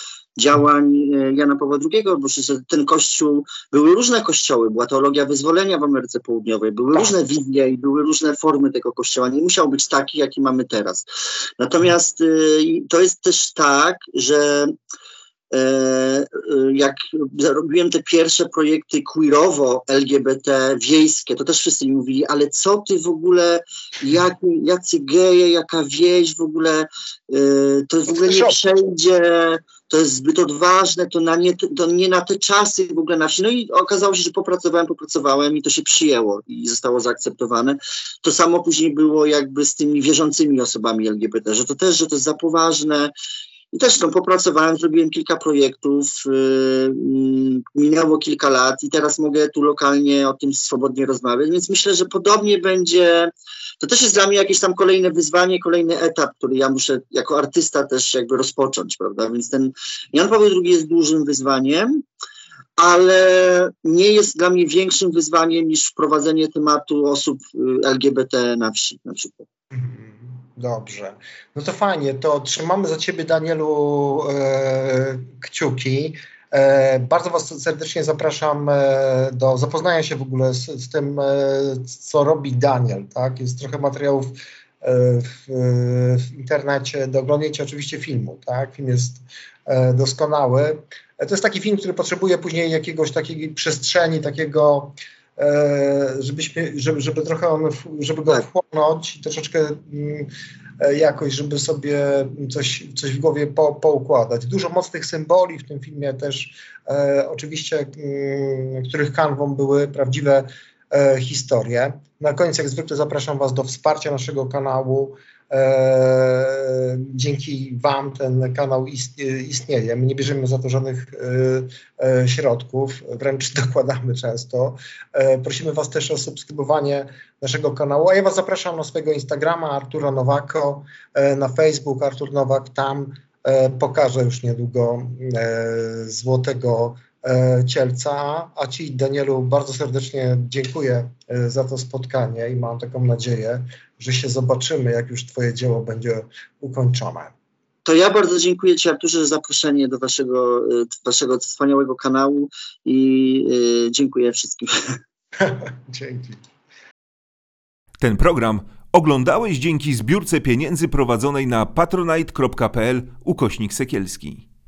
działań e, Jana Pawła II, bo ten kościół, były różne kościoły, była teologia wyzwolenia w Ameryce Południowej, były Tak. różne wizje i były różne formy tego kościoła. Nie musiał być taki, jaki mamy teraz. Natomiast e, to jest też tak, że jak robiłem te pierwsze projekty queerowo, LGBT, wiejskie, to też wszyscy mi mówili, ale co ty w ogóle, jak, jacy geje, jaka wieś w ogóle, e, to w ogóle nie przejdzie, to jest zbyt odważne, to, na nie, to nie na te czasy w ogóle na wsi. No i okazało się, że popracowałem, popracowałem i to się przyjęło i zostało zaakceptowane. To samo później było jakby z tymi wierzącymi osobami LGBT, że to też, że to jest za poważne, i też no, popracowałem, zrobiłem kilka projektów, yy, minęło kilka lat i teraz mogę tu lokalnie o tym swobodnie rozmawiać, więc myślę, że podobnie będzie. To też jest dla mnie jakieś tam kolejne wyzwanie, kolejny etap, który ja muszę jako artysta też jakby rozpocząć, prawda? Więc ten Jan Paweł II jest dużym wyzwaniem, ale nie jest dla mnie większym wyzwaniem niż wprowadzenie tematu osób y, LGBT na wsi na przykład. Dobrze. No to fajnie, to trzymamy za ciebie, Danielu, e, kciuki. E, bardzo Was serdecznie zapraszam e, do zapoznania się w ogóle z, z tym, e, co robi Daniel. Tak? Jest trochę materiałów e, w, w internecie, do oglądnięcia oczywiście filmu. Tak? Film jest e, doskonały. E, to jest taki film, który potrzebuje później jakiegoś takiej przestrzeni, takiego e, żebyśmy, żeby, żeby trochę on, żeby go Tak. wchłonąć i troszeczkę mm, e, jakoś, żeby sobie coś, coś w głowie po, poukładać. Dużo mocnych symboli w tym filmie też, e, oczywiście, mm, których kanwą były prawdziwe e, historie. Na koniec, jak zwykle, zapraszam Was do wsparcia naszego kanału. E, dzięki Wam ten kanał ist, istnieje. My nie bierzemy za to żadnych e, e, środków, wręcz dokładamy często. Prosimy Was też o subskrybowanie naszego kanału, a ja Was zapraszam na swojego Instagrama Artura Nowako, na Facebook Artur Nowak, tam pokażę już niedługo złotego cielca, a Ci Danielu bardzo serdecznie dziękuję e, za to spotkanie i mam taką nadzieję, że się zobaczymy, jak już Twoje dzieło będzie ukończone. To ja bardzo dziękuję Ci, Arturze, za zaproszenie do Waszego, y, waszego wspaniałego kanału i dziękuję wszystkim. Dzięki. Ten program oglądałeś dzięki zbiórce pieniędzy prowadzonej na patronite.pl ukośnik sekielski.